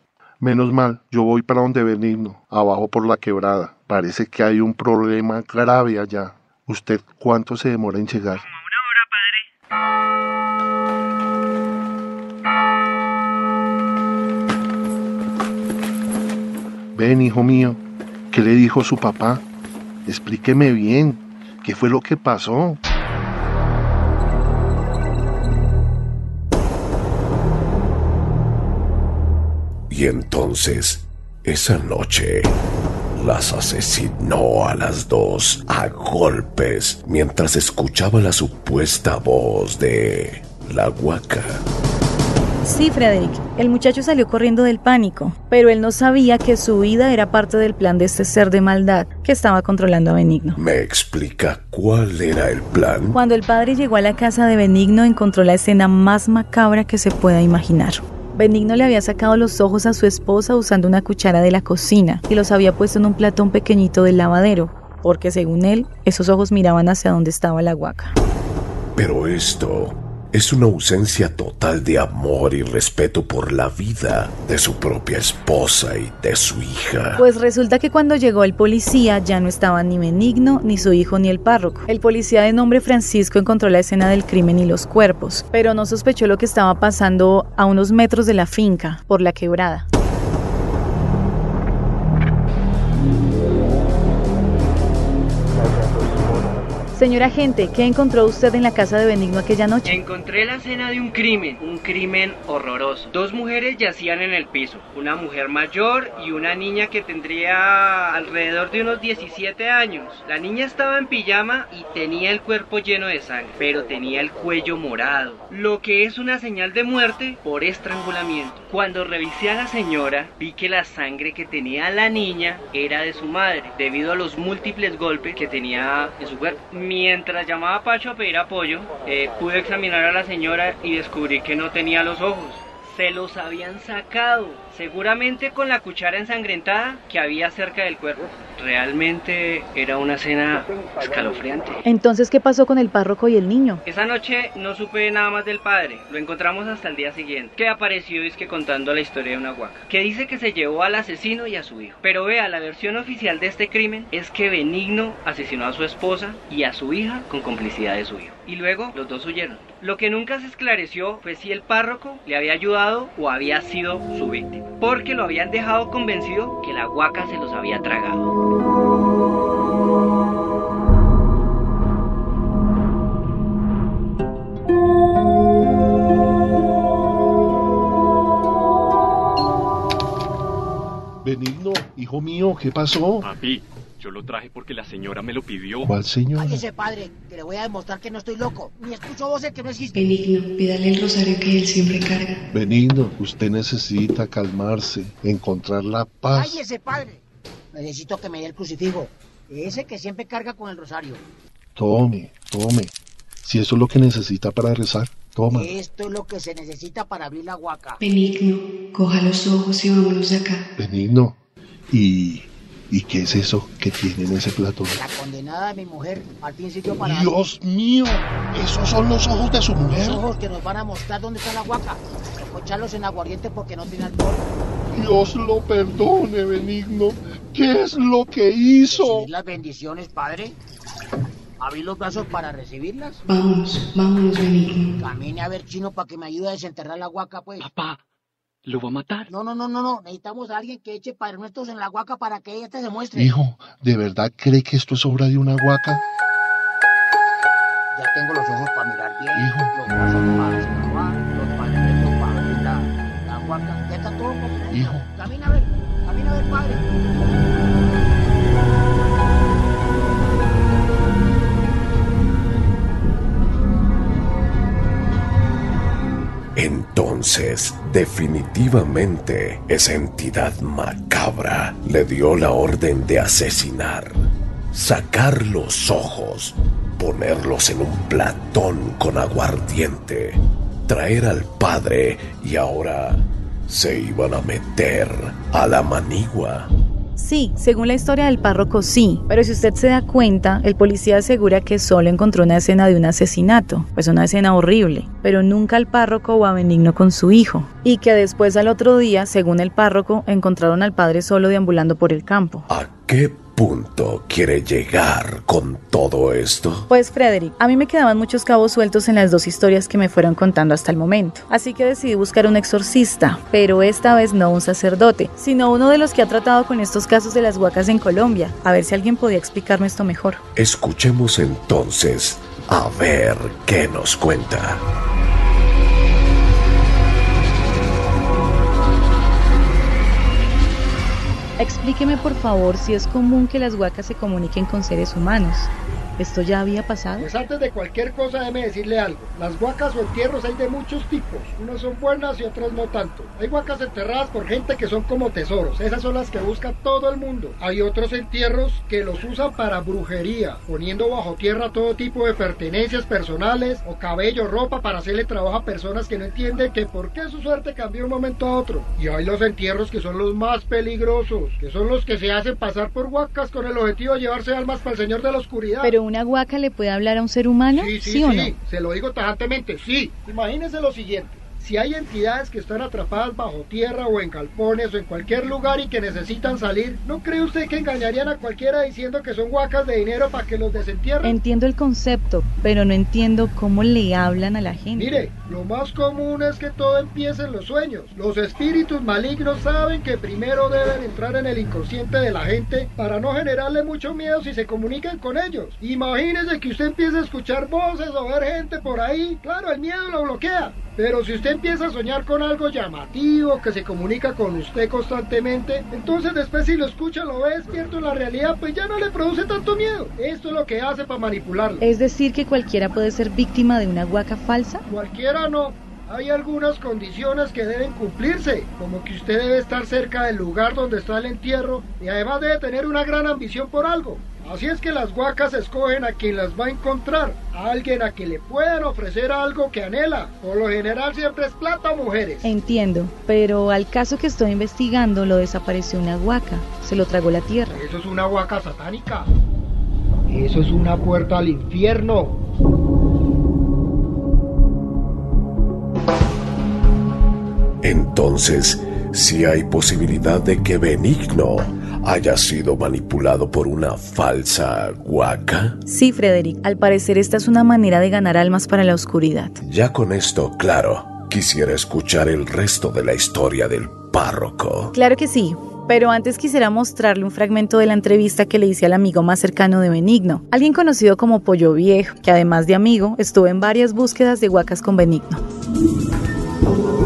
Menos mal, yo voy para donde Benigno, abajo por la quebrada. Parece que hay un problema grave allá. ¿Usted cuánto se demora en llegar? Ven, hijo mío, ¿qué le dijo su papá? Explíqueme bien, ¿qué fue lo que pasó? Y entonces, esa noche, las asesinó a las dos a golpes mientras escuchaba la supuesta voz de la huaca. Sí, Frederick, el muchacho salió corriendo del pánico, pero él no sabía que su vida era parte del plan de este ser de maldad que estaba controlando a Benigno. ¿Me explica cuál era el plan? Cuando el padre llegó a la casa de Benigno encontró la escena más macabra que se pueda imaginar. Benigno le había sacado los ojos a su esposa usando una cuchara de la cocina y los había puesto en un platón pequeñito del lavadero, porque según él, esos ojos miraban hacia donde estaba la huaca. Pero esto es una ausencia total de amor y respeto por la vida de su propia esposa y de su hija. Pues resulta que cuando llegó el policía ya no estaban ni Benigno, ni su hijo, ni el párroco. El policía de nombre Francisco encontró la escena del crimen y los cuerpos, pero no sospechó lo que estaba pasando a unos metros de la finca, por la quebrada. Señor agente, ¿qué encontró usted en la casa de Benigno aquella noche? Encontré la escena de un crimen, un crimen horroroso. Dos mujeres yacían en el piso, una mujer mayor y una niña que tendría alrededor de unos 17 años. La niña estaba en pijama y tenía el cuerpo lleno de sangre, pero tenía el cuello morado, lo que es una señal de muerte por estrangulamiento. Cuando revisé a la señora, vi que la sangre que tenía la niña era de su madre, debido a los múltiples golpes que tenía en su cuerpo. Mientras llamaba a Pacho a pedir apoyo, eh, pude examinar a la señora y descubrí que no tenía los ojos. Se los habían sacado, seguramente con la cuchara ensangrentada que había cerca del cuerpo. Realmente era una escena escalofriante. Entonces, ¿qué pasó con el párroco y el niño? Esa noche no supe nada más del padre, lo encontramos hasta el día siguiente, que apareció es que contando la historia de una huaca, que dice que se llevó al asesino y a su hijo. Pero vea, la versión oficial de este crimen es que Benigno asesinó a su esposa y a su hija con complicidad de su hijo. Y luego los dos huyeron. Lo que nunca se esclareció fue si el párroco le había ayudado o había sido su víctima, porque lo habían dejado convencido que la huaca se los había tragado. Benigno, hijo mío, ¿qué pasó? Papi, yo lo traje porque la señora me lo pidió. ¿Cuál señor? Cállese, padre, que le voy a demostrar que no estoy loco. Ni escucho voces que no existen. Benigno, pídale el rosario que él siempre carga. Benigno, usted necesita calmarse, encontrar la paz. Cállese, padre. Necesito que me dé el crucifijo. Ese que siempre carga con el rosario. Tome, tome. Si eso es lo que necesita para rezar, toma. Esto es lo que se necesita para abrir la huaca. Benigno, coja los ojos y vámonos de acá. Benigno. ¿Y, ¿Y qué es eso que tiene en ese plato? La condenada de mi mujer, al fin sitio para... Dios mío, esos son los ojos de su mujer. Los ojos que nos van a mostrar dónde está la guaca. Echarlos en aguardiente porque no tiene alcohol. Dios lo perdone, Benigno. ¿Qué es lo que hizo? Recibir las bendiciones, padre. ¿Abrir los brazos para recibirlas? Vamos, vámonos, Benigno. Camine a ver chino para que me ayude a desenterrar la guaca, pues. Papá, ¿lo va a matar? No, no, no, no, no. Necesitamos a alguien que eche padre nuestros en la guaca para que ella te demuestre. Hijo, ¿de verdad cree que esto es obra de una guaca? Ya tengo los ojos para mirar bien, Hijo. los brazos para excavar, los padres para abrir la, la guaca. Ya está todo combinado. Hijo. Camina a ver, camina a ver, padre. Entonces, definitivamente, esa entidad macabra le dio la orden de asesinar, sacar los ojos, ponerlos en un platón con aguardiente, traer al padre y ahora se iban a meter a la manigua. Sí, según la historia del párroco sí, pero si usted se da cuenta, el policía asegura que solo encontró una escena de un asesinato, pues una escena horrible, pero nunca al párroco o a Benigno con su hijo, y que después al otro día, según el párroco, encontraron al padre solo deambulando por el campo. ¿A qué punto quiere llegar con todo esto? Pues Frederick, a mí me quedaban muchos cabos sueltos en las dos historias que me fueron contando hasta el momento, así que decidí buscar un exorcista, pero esta vez no un sacerdote, sino uno de los que ha tratado con estos casos de las huacas en Colombia, a ver si alguien podía explicarme esto mejor. Escuchemos entonces a ver qué nos cuenta. Explíqueme por favor si es común que las huacas se comuniquen con seres humanos. ¿Esto ya había pasado? Pues antes de cualquier cosa déjeme decirle algo. Las huacas o entierros hay de muchos tipos. Unas son buenas y otras no tanto. Hay huacas enterradas por gente que son como tesoros. Esas son las que busca todo el mundo. Hay otros entierros que los usan para brujería, poniendo bajo tierra todo tipo de pertenencias personales o cabello, ropa para hacerle trabajo a personas que no entienden que por qué su suerte cambió de un momento a otro. Y hay los entierros que son los más peligrosos, que son los que se hacen pasar por huacas con el objetivo de llevarse almas para el Señor de la Oscuridad. ¿Pero una huaca le puede hablar a un ser humano? Sí, sí, o sí, no? se lo digo tajantemente, sí. Imagínense lo siguiente. Si hay entidades que están atrapadas bajo tierra o en galpones o en cualquier lugar y que necesitan salir, ¿no cree usted que engañarían a cualquiera diciendo que son huacas de dinero para que los desentierren? Entiendo el concepto, pero no entiendo cómo le hablan a la gente. Mire, lo más común es que todo empiece en los sueños. Los espíritus malignos saben que primero deben entrar en el inconsciente de la gente para no generarle mucho miedo si se comunican con ellos. Imagínese que usted empiece a escuchar voces o ver gente por ahí. Claro, el miedo lo bloquea. Pero si usted empieza a soñar con algo llamativo que se comunica con usted constantemente, entonces después si lo escucha, lo ve despierto en la realidad, pues ya no le produce tanto miedo. Esto es lo que hace para manipularlo. Es decir, que cualquiera puede ser víctima de una huaca falsa. Cualquiera no. Hay algunas condiciones que deben cumplirse, como que usted debe estar cerca del lugar donde está el entierro y además debe tener una gran ambición por algo. Así es que las huacas escogen a quien las va a encontrar, a alguien a quien le puedan ofrecer algo que anhela. Por lo general siempre es plata o mujeres. Entiendo, pero al caso que estoy investigando lo desapareció una huaca, se lo tragó la tierra. Eso es una huaca satánica. Eso es una puerta al infierno. Entonces, si hay posibilidad de que Benigno haya sido manipulado por una falsa huaca. Sí, Frederick, al parecer esta es una manera de ganar almas para la oscuridad. Ya con esto claro, quisiera escuchar el resto de la historia del párroco. Claro que sí. Pero antes quisiera mostrarle un fragmento de la entrevista que le hice al amigo más cercano de Benigno, alguien conocido como Pollo Viejo, que además de amigo, estuvo en varias búsquedas de huacas con Benigno.